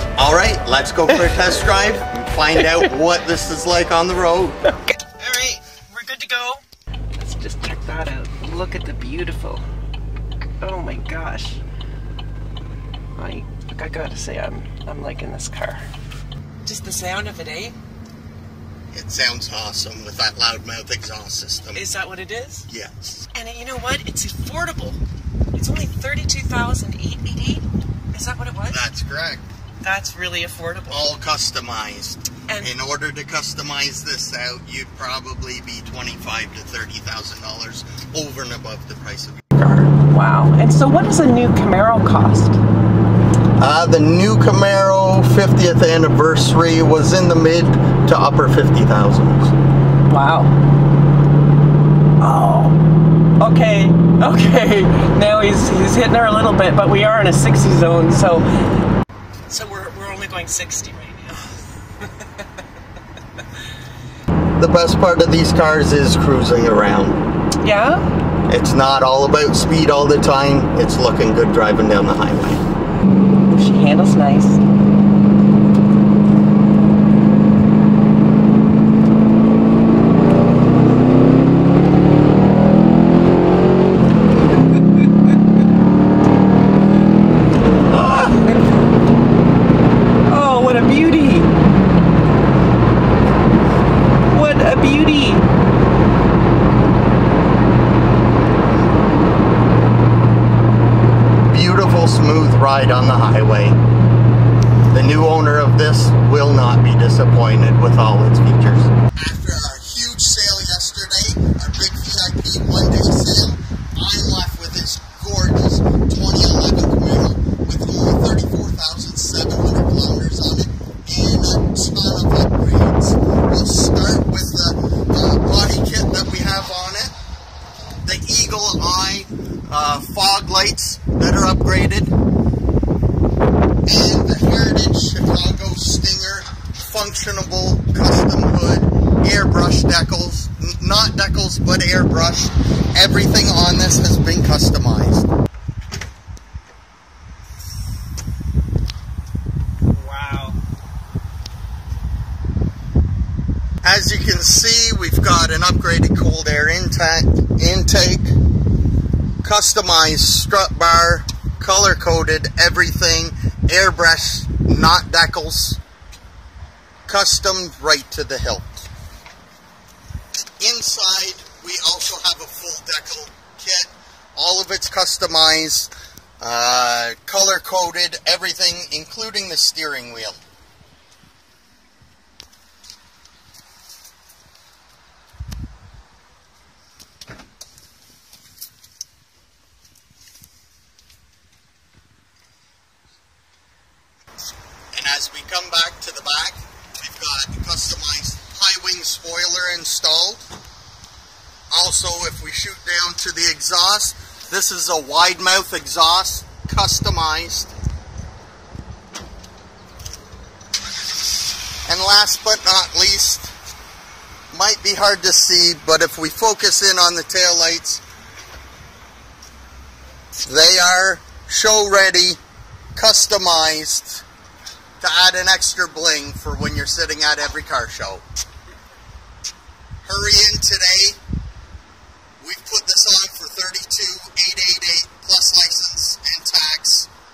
All right, let's go for a test drive and find out what this is like on the road. Okay. All right, we're good to go. Let's just check that out. Look at the beautiful. Oh my gosh. I I gotta say I'm I'm liking this car. Just the sound of it, eh? It sounds awesome with that loudmouth exhaust system. Is that what it is? Yes. And you know what? It's affordable. It's only thirty-two thousand eight eighty-eight. Is that what it was? That's correct. That's really affordable. All customized. And In order to customize this out, you'd probably be twenty-five to thirty thousand dollars over and above the price of your car. wow. And so, what does a new Camaro cost? Uh, the new Camaro 50th anniversary was in the mid to upper fifty thousands. Wow. Okay. Okay. Now he's he's hitting her a little bit, but we are in a 60 zone, so. So we're we're only going 60 right now. The best part of these cars is cruising around. Yeah. It's not all about speed all the time. It's looking good driving down the highway. She handles nice. Oh, what a beauty! What a beauty! Beautiful, smooth ride on the highway. The new owner of this will not be disappointed with all its features. After our huge sale yesterday, our big VIP one day sale, I'm left with this gorgeous 2011 Camaro with only 34,700 kilometers on it and a ton of upgrades. We'll start with the uh, body kit that we have on it the Eagle Eye uh, fog lights that are upgraded, and the Heritage Chicago Stinger functionable custom hood, airbrush decals, not decals but airbrush. Everything on this has been customized. Wow. As you can see, we've got an upgraded cold air inta- intake, customized strut bar, color coded everything, airbrush, not decals, custom right to the hilt. Inside, we also have a full decal kit. All of it's customized, uh, color coded, everything, including the steering wheel. And as we come back to the back, we've got a customized high wing spoiler installed. Also, if we shoot down to the exhaust, this is a wide mouth exhaust, customized. And last but not least, might be hard to see, but if we focus in on the tail lights, they are show ready, customized to add an extra bling for when you're sitting at every car show. Hurry in today. We've put this on